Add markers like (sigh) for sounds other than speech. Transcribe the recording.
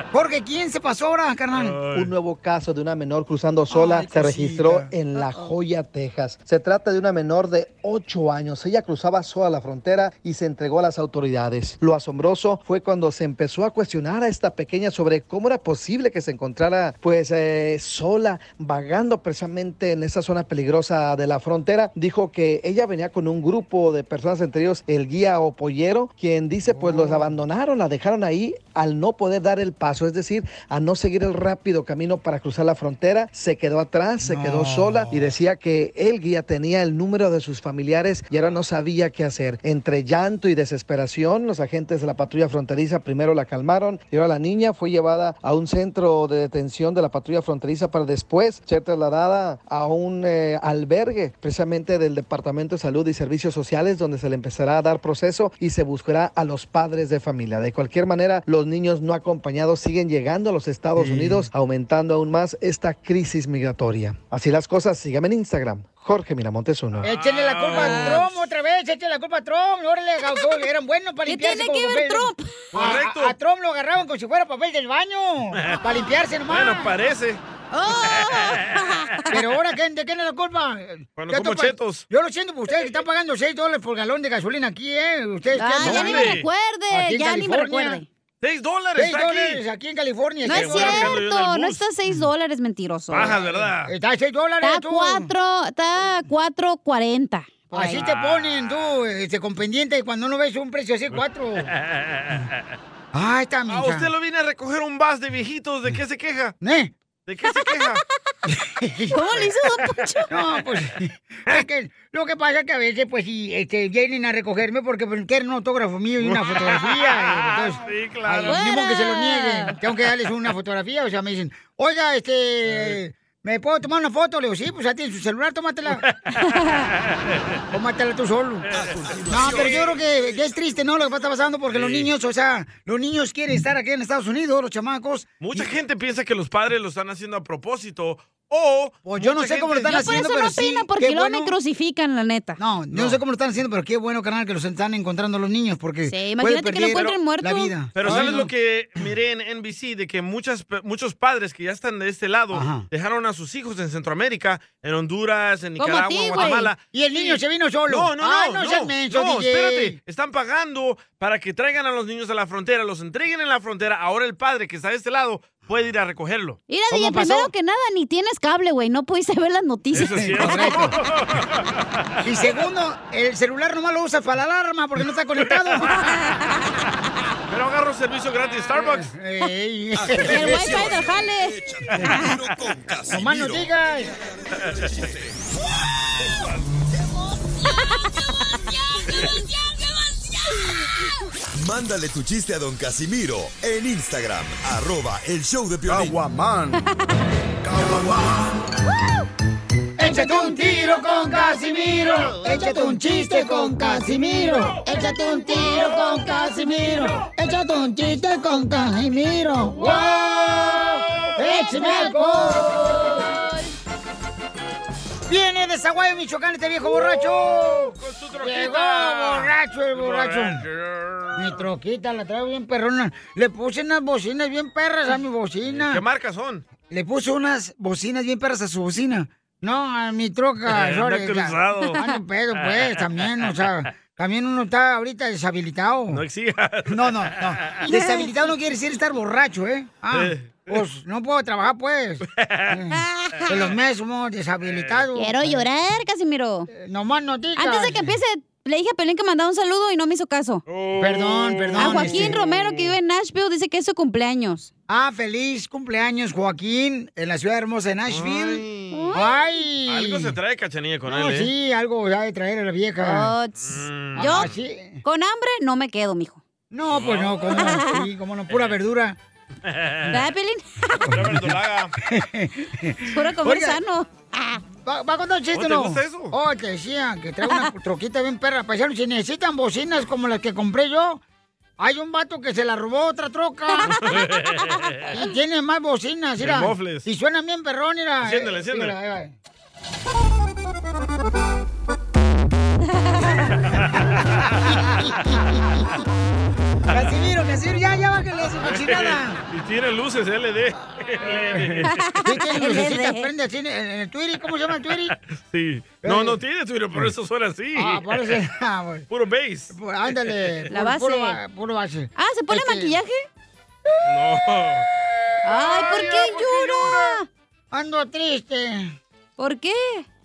Jorge, ¿quién se pasó ahora, carnal? Un nuevo caso de una menor cruzando sola se registró en La Joya, Texas. Se trata de una menor de 8 años. Ella cruzaba sola la frontera y se entregó a las autoridades. Lo asombroso fue cuando se empezó a cuestionar a esta pequeña sobre cómo era posible que se encontrara pues eh, sola, vagando precisamente en esa zona peligrosa de la frontera. Dijo que ella venía con un grupo de personas, entre ellos el guía o pollero, quien dice pues los abandonaron, la dejaron ahí al no poder dar el paso, es decir, a no seguir el rápido camino para cruzar la frontera, se quedó atrás, se quedó sola y decía que el guía tenía el número de sus familiares y ahora no sabía qué hacer. Entre llanto y desesperación, los agentes de la patrulla fronteriza primero la calmaron y ahora la niña fue llevada a un centro de detención de la patrulla fronteriza para después ser trasladada a un eh, albergue precisamente del Departamento de Salud y Servicios Sociales donde se le empezará a dar proceso y se buscará a los padres de familia. De cualquier manera, los niños no acompañados siguen llegando a los Estados Unidos, aumentando aún más esta crisis migratoria. Así las cosas, síganme en Instagram, Jorge Miramontes uno. Échenle la culpa a Trump otra vez, échenle la culpa a Trump. Órale, (laughs) gaucho, eran buenos para ¿Qué limpiarse. tiene con que ver papel Trump? de- A- A, Trump lo agarraban como si fuera papel del baño. Para limpiarse nomás. Bueno, parece. Oh. (laughs) Pero ahora, ¿quién- ¿de quién es la culpa? Cuando Ya como topa- chetos. Yo lo siento por ustedes que están pagando 6 dólares por galón de gasolina aquí, ¿eh? Ustedes Ah, ¿qué hacen? ya ni me ¿Dónde? recuerde, Aquí en ya ni me California. recuerde. ¡Seis dólares Seis está aquí! dólares aquí en California. No sí. es cierto, no está a 6 dólares, mentiroso. Baja, ¿verdad? Está a 6 dólares, Está tú. cuatro, está a 4.40. por Así ahí. te ponen tú, este, con pendiente, cuando no ves un (laughs) precio así, cuatro. Ay, está, Ah, mija. usted lo viene a recoger un bus de viejitos. ¿De qué se queja? ¿Eh? ¿De qué se (laughs) queja? ¿Cómo le hizo Don Poncho? No, pues, es que lo que pasa es que a veces, pues, sí, este, vienen a recogerme porque pues, quieren un autógrafo mío y (laughs) una fotografía. y, entonces, sí, a claro. los mismos que se lo nieguen, tengo que darles una fotografía. O sea, me dicen, oiga, este, ¿me puedo tomar una foto? Le digo, sí, pues, a ti en su celular, (laughs) tómatela. Tómatela tú solo. Ah, pues, No, pero yo creo que, que es triste, ¿no? Lo que está pasando porque los niños, o sea, los niños quieren estar aquí en Estados Unidos, los chamacos. Mucha gente piensa que los padres lo están haciendo a propósito o... Pues yo no mucha sé cómo lo gente- están haciendo, eso pero no opino, sí, porque qué luego me bueno. crucifican, la neta. No, Yo no sé cómo lo están haciendo, pero qué bueno, canal, que los están encontrando los niños, porque. Sí, puede imagínate que lo perder encuentren muerto. La vida. Pero Ay, ¿sabes no. lo que miré en NBC? De que muchas, muchos padres que ya están de este lado dejaron a sus hijos en Centroamérica, en Honduras, en Como Nicaragua, a ti, en güey. Guatemala. Y el niño se vino solo. No, no, Ay, no. no No, seas menso, no, DJ. espérate. Están pagando para que traigan a los niños a la frontera, los entreguen en la frontera. Ahora el padre que está de este lado puede ir a recogerlo. Mira, ¿Cómo DJ, pasó? primero que nada, ni tienes cable, güey. No pudiste ver las noticias. Eso es cierto. (laughs) Y segundo, el celular nomás lo usas para la alarma porque no está conectado. Pero agarro servicio gratis Starbucks. eh, (laughs) Ey. El wifi del jale. Nomás (laughs) no digas. digas. Mándale tu chiste a don Casimiro en Instagram, arroba el show de Piolín. Échate un tiro con Casimiro. Échate un chiste con Casimiro. Échate un tiro con Casimiro. Échate un chiste con Casimiro. ¡Wow! ¡Échame alcohol! Viene de Zaguayo, Michoacán, este viejo borracho. Llegó borracho el borracho. Mi troquita la traigo bien perrona. Le puse unas bocinas bien perras a mi bocina. ¿Qué marcas son? Le puse unas bocinas bien perras a su bocina. No, a mi troca. Eh, sorry, anda la- cruzado. Ah, no, pedo, pues, también, o sea, también uno está ahorita deshabilitado. No exijas. No, no, (laughs) no. Deshabilitado no quiere decir estar borracho, ¿eh? Ah, Eh. pues no puedo trabajar, (laughs) pues. Eh, De los mismos, deshabilitados. Quiero llorar, Casimiro. Eh, Nomás notitas. Antes de que empiece, le dije a Pelín que mandaba un saludo y no me hizo caso. Oh. Perdón, perdón, A Joaquín este- Romero, que vive en Nashville, dice que es su cumpleaños. Ah, feliz cumpleaños, Joaquín, en la ciudad hermosa de Nashville. Ay. Algo se trae cachanilla con No, él, ¿eh? (laughs) sí, algo ya de traer a la vieja. Mm. Ah, Oh, Yo, con hambre, no me quedo, mijo. No, pues no, (laughs) como no, sí, cómo no, pura verdura. ¿Verdad, (laughs) Pelín? Pura comer Oiga, ah, sano. ¿Va, va a contar un chiste ¿Oh, o te no? gusta eso? Oh, te decía que trae una troquita bien perra. Paisano, si necesitan bocinas como las que compré yo, hay un vato que se la robó a otra troca. y tiene más bocinas, mira. El mofles. Y suenan bien perrón, mira. Enciéndele, Eh, enciéndele. mira, ahí va. Casimiro, Casimiro, ya, ya bájale esa cochinada. (laughs) y tiene luces LD. Sí, tiene lucecitas, prende así en en el Twitter, ¿cómo se llama el Twitter? Sí. No, no tiene Twitter, por eso suena así. Ah, por eso- ah, bueno. Puro bass. Pues, Ándale. La puro- base. Puro, ba- puro base. Ah, ¿se pone Este- maquillaje? No. Ay, ¿por Ay, qué ¿por qué llora? Ando triste. ¿Por qué?